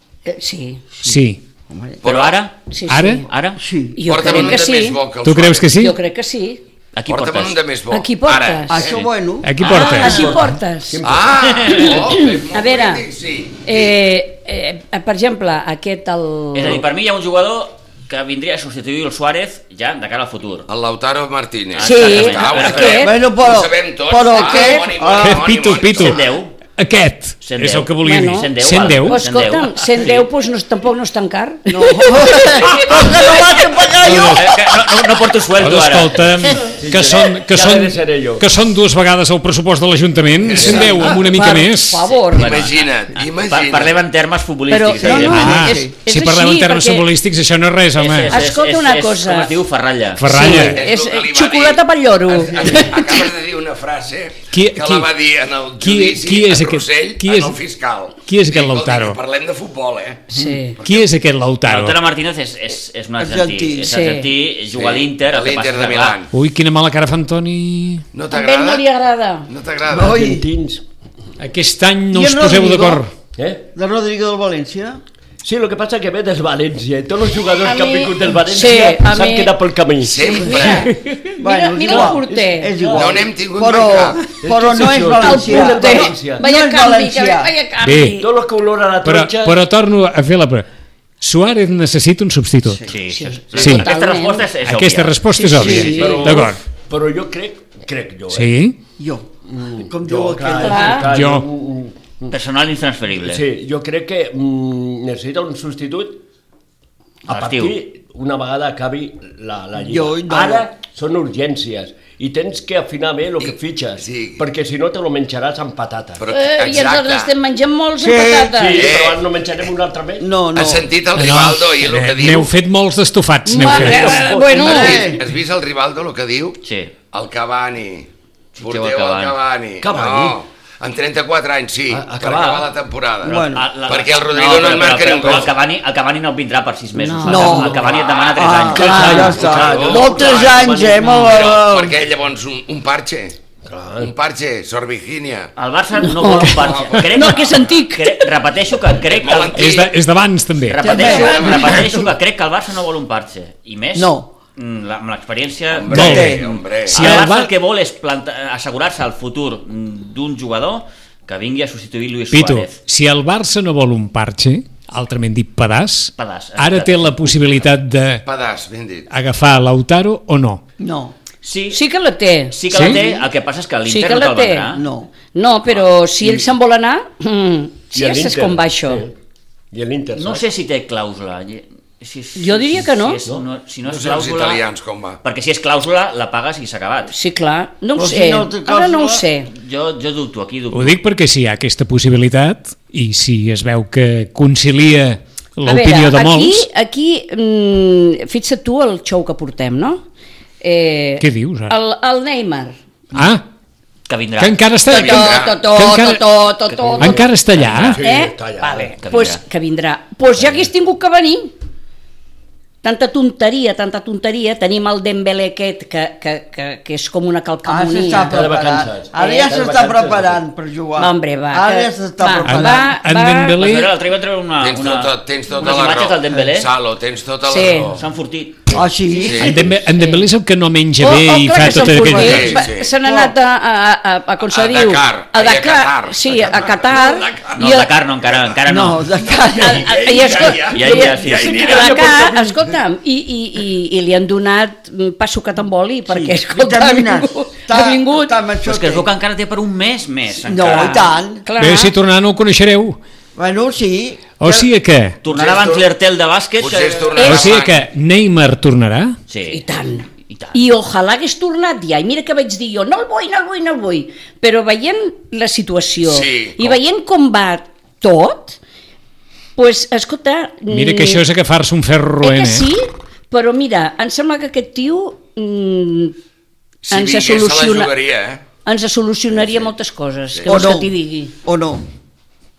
Eh, Sí, Sí. Home, Però ara, sí, sí. Ara? ara, sí. Jo Porta'm crec un que de sí. més bo que el Tu creus que Suárez. sí? Jo crec que sí. a qui Porta'm portes? un de més bo. A qui portes? Ara. Això, bueno... Aquí portes. Ah, sí, portes. Ah! Oh, és molt A veure, polític, sí. eh, eh, per exemple, aquest el... És a dir, per mi hi ha un jugador que vindria a substituir el Suárez ja de cara al futur. El Lautaro Martínez. Sí, Ah, ho però sabem. aquest- Bueno, però- Ho sabem tots. però Ah, aquest- moni, Ah. moni, Eh, moni, Pitu, moni. Pitu. 110. Aquest 110. és el que volia Bueno, dir. 110, 110? val. Oh, escolta'm, 110. 110 doncs, no, tampoc no és tan car. No, perquè no vaig a pagar jo! Eh, que No, no, no porto sueldo Doncs ara. escolta'm, que són, que, ja són, l'he de ser jo. que són dues vegades el pressupost de l'Ajuntament, 110 amb una mica per més. favor. Imagina't, Pa- imagina't. Ah, Parlem en termes futbolísticos. Però- no, no, evidentment. Ah, és- és si parlem en així, termes perquè- futbolístics això no és res, home. És- és- és- Escolta una és- cosa. Com es diu, Ferralla. Ferralla. Sí. És És eh, el que li va xocolata dir. pel lloro. Acabes de dir una frase Qui- que qui- la va dir en el qui- judici qui és en aquest- Rossell, qui és- en el fiscal. qui és aquest Dic, escolta, Lautaro? que Parlem de futbol, eh? Sí. Qui és aquest Lautaro? Lautaro Martínez és, és, és un argentí. Argentí, És sí. argentí, juga a Sí, l'Inter. a el que l'Inter passa de que, Milán. Ui, quina mala cara fa Antoni. No A ell t'agrada? no li agrada. No t'agrada? Oi. Argentins. Aquest any no I us en poseu Rodrigo? d'acord. Eh? De Rodrigo del València? Sí, el que passa que ve des València. i Tots els jugadors A que han mi- vingut del València Sí, a s'han mi- quedat pel camí. Sempre. Eh, Mira, és mira igual. el porter. És, és igual. No n'hem tingut però, mai cap. Però no és valencià. El porter. Vaya València. No és canvi, que, valencià. vaya Bé. canvi. Tot el que olora a la Però, tronxa... però torno a fer la... pre- Suárez necessita un substitut. Sí, sí. sí. Sí. Aquesta resposta és, és Aquesta òbvia. resposta és òbvia. sí, però- D'acord. Però jo crec, crec jo, eh? Sí? Jo. Com Jo, diu clar, aquell. Clar. clar, Jo. un- un- Personal intransferible. Sí, jo crec que mm, necessita un substitut a A partir l'estiu. una vegada acabi la, la lliga. Jo no. Ara són urgències i tens que afinar bé el que fitxes, sí. perquè si no te lo menjaràs amb patata. Però, Eh, I ens exacte. estem menjant molts Sí, amb patates. Sí, Eh. però ara no menjarem un altre més. No, no. Has sentit el Rivaldo i el que diu? Eh, N'heu fet molts d'estofats, n'heu Mare, fet. eh, bueno, Has Eh. vist, has vist el Rivaldo el que diu? Sí. El Cavani. Porteu el Cavani. Cavani. Cavani? No. En 34 anys, sí, A- per acabar. acabar la temporada. Bueno. Ah, la- perquè el Rodrigo no, però- en marca però- ni un però gol. El Cavani, el Cavani no vindrà per sis mesos. No. No. El Cavani et demana tres Ah, anys. clar, anys, ja tres està. anys. Molt tres anys, eh? Molt... Però, perquè llavors un, un parche, Clar. un parche, Sor Virgínia. El Barça no, vol un parxa. Crec, No, que és antic. Crec, repeteixo que crec que... Molt El, antic. És de- És d'abans, també. repeteixo, També. repeteixo que crec que el Barça no vol un parxa. I més... No. mm, La, amb l'experiència... Hombre, Molt hombre, bé. hombre. Si Si el el Barça Bar- el que vol és planta- assegurar-se el futur d'un jugador que vingui a substituir Luis Pitu, Suárez. si el Barça no vol un parche, altrament dit pedaç, Pedaç, ara té la possibilitat d'agafar Pedaç, ben dit. Lautaro o no? No. Sí, sí, Sí que la té. sí que la Sí? té, el que passa és que l'Inter Sí que no la te'l té. vendrà. No. No, però si ell se'n vol anar, mm, sí, ja saps com va això. I l'Inter, No saps? sé si té clàusula. Si, si, Jo diria que no. Si, és, no, si no No és sé els clàusula... italians com va. Perquè si és clàusula, la pagues i s'ha acabat. Sí, clar, no ho Però si sé. no té Ara no ho clàusula- sé. Jo, jo dubto, aquí dubto. Ho dic perquè si hi ha aquesta possibilitat i si es veu que concilia A veure, l'opinió de molts... Aquí, aquí mm, fixa't tu el xou que portem, no? Eh, Què dius, ara? El, el Neymar. Ah, Que vindrà. que encara està... Que vindrà. Totó, Que totó, encara- totó, totó. Encara està allà? Sí, Eh? està allà. Vale, Que que pues, vindrà. que vindrà. Pues ja hagués tingut que venir. Tanta tonteria, tanta tonteria. Tenim el Dembélé aquest, que, que, que, que és com una Ara s'està calcamonia. Està de preparant. vacances. Ara ja Està de s'està vacances. preparant per jugar. Va, hombre, va. Ara que- ja s'està va, En- preparant. Va, en va. Dembélé- Vas veure, l'altre dia va treure una, Tens, Ah, una, tota, tens tota unes la imatges del Dembélé. raó. Salo, tens tota la Sí. raó. S'han fortit. Ah, sí? Sí. En Dembe- En Dembélé és el que no menja Oh, bé oh, i clar fa que tot s'han aquell... fortit. Sí, Va, sí. Se n'ha Oh. anat a, a, a, a, com se A diu? Dakar, A i a Dakar. Qatar. Sí, a Qatar. No, i a- el Dakar no, encara, encara no. No, de cara. Ah, ah, I, escol... Ja, ja, i- ja, sí, i- sí. i- la cara, escolta'm, i, i, i, i li han donat mm, pa sucat amb oli, perquè, Sí, escolta, ha vitamines. vingut. Ta- Ha vingut. ta- amb això Però és que es té. veu que encara té per un mes més. No, encara. i tant. Clar. Bé, si tornar no ho coneixereu. Bueno, sí. O sigui que... Tornarà Potser es abans tor- l'Ertel de bàsquet. Potser es tornarà O blanc. sigui Eh, que Neymar tornarà? Sí. I tant. I tant. I ojalà hagués tornat ja. I mira que vaig dir jo, no el vull, no el vull, no el vull. Però veient la situació Sí, i com- veient com va tot, pues, escolta... Mira que mm, això és agafar-se un ferro Eh roent, que eh? sí, però mira, em sembla que aquest tio mm, Si ens, vingués, se la soluciona, jugaria, eh? ens solucionaria moltes coses, que O vols no. que t'hi digui. O no.